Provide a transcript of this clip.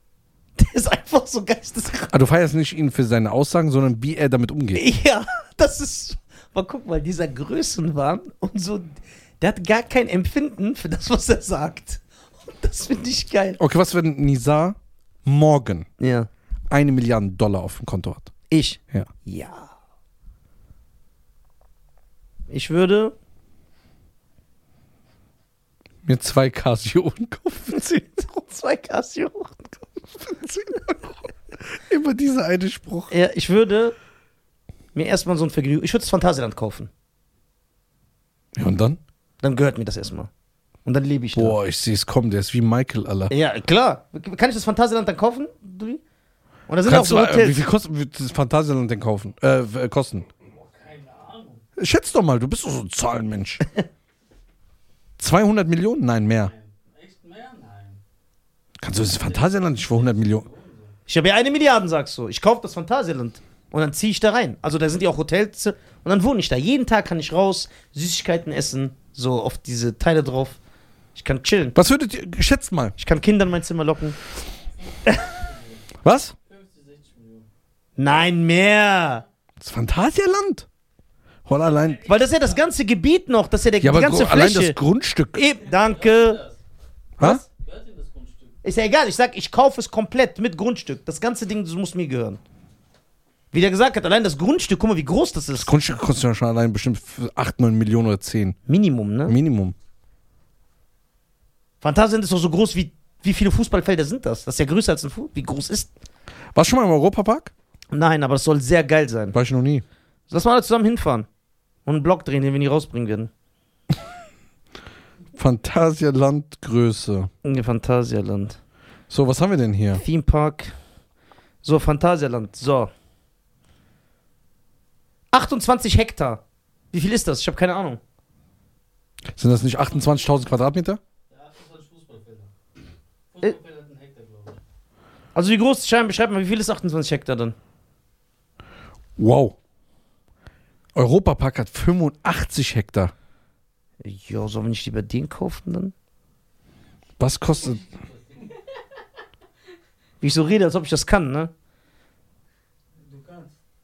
Der ist einfach so geisteskrank. Aber Ah, du feierst nicht ihn für seine Aussagen, sondern wie er damit umgeht. Ja, das ist. Aber guck mal, dieser Größenwahn und so, der hat gar kein Empfinden für das, was er sagt. Und das finde ich geil. Okay, was wenn Nizar morgen Ja. eine Milliarde Dollar auf dem Konto hat? Ich? Ja. Ja. Ich würde. Mir zwei Casioen kaufen. 10 Zwei Casio. Euro. Immer dieser eine Spruch. Ja, ich würde mir erstmal so ein Vergnügen. Ich würde das Phantasialand kaufen. Ja, und dann? Dann gehört mir das erstmal. Und dann lebe ich da. Boah, ich sehe es kommen, der ist wie Michael, Alter. Ja, klar. Kann ich das Phantasialand dann kaufen? Dudi? Und da sind Kannst du, auch so äh, wie Hotels. viel kostet wird das Phantasialand denn kaufen? Äh, w- äh, kosten? Keine Ahnung. Schätz doch mal, du bist doch so ein Zahlenmensch. 200 Millionen? Nein, mehr. Echt mehr? Nein. Kannst du das Phantasialand nicht für 100 Millionen? Ich habe ja eine Milliarde, sagst du. Ich kaufe das Phantasialand. Und dann ziehe ich da rein. Also da sind ja auch Hotels. Und dann wohne ich da. Jeden Tag kann ich raus, Süßigkeiten essen, so auf diese Teile drauf. Ich kann chillen. Was würdet ihr, schätzt mal. Ich kann Kinder in mein Zimmer locken. Was? 50, 60 Millionen. Nein, mehr. Das Phantasialand? Hol allein. Weil das ist ja das ganze Gebiet noch, das ist ja der, Ja, die aber ganze gro- allein Fläche. das Grundstück. Eben, danke. Was? Gehört in das Grundstück. Ist ja egal, ich sag, ich kaufe es komplett mit Grundstück. Das ganze Ding das muss mir gehören. Wie der gesagt hat, allein das Grundstück, guck mal, wie groß das ist. Das Grundstück kostet ja schon allein bestimmt 8, 9 Millionen oder 10. Minimum, ne? Minimum. Phantasien ist doch so groß wie. Wie viele Fußballfelder sind das? Das ist ja größer als ein Fußball. Wie groß ist. Warst du schon mal im Europapark? Nein, aber das soll sehr geil sein. War ich noch nie. Lass mal alle zusammen hinfahren. Und einen Block drehen, den wir nie rausbringen werden. Phantasialandgröße. In Phantasialand. So, was haben wir denn hier? Theme Park. So, Phantasialand. So. 28 Hektar. Wie viel ist das? Ich habe keine Ahnung. Sind das nicht 28.000 Quadratmeter? Ja, das waren Fußballfelder. Äh. Fußballfelder sind Hektar, glaube ich. Also wie groß, Schein, beschreib mal, wie viel ist 28 Hektar dann? Wow. Europapark hat 85 Hektar. Ja, sollen wir nicht lieber den kaufen dann? Was kostet. Wie ich so rede, als ob ich das kann, ne? Du kannst.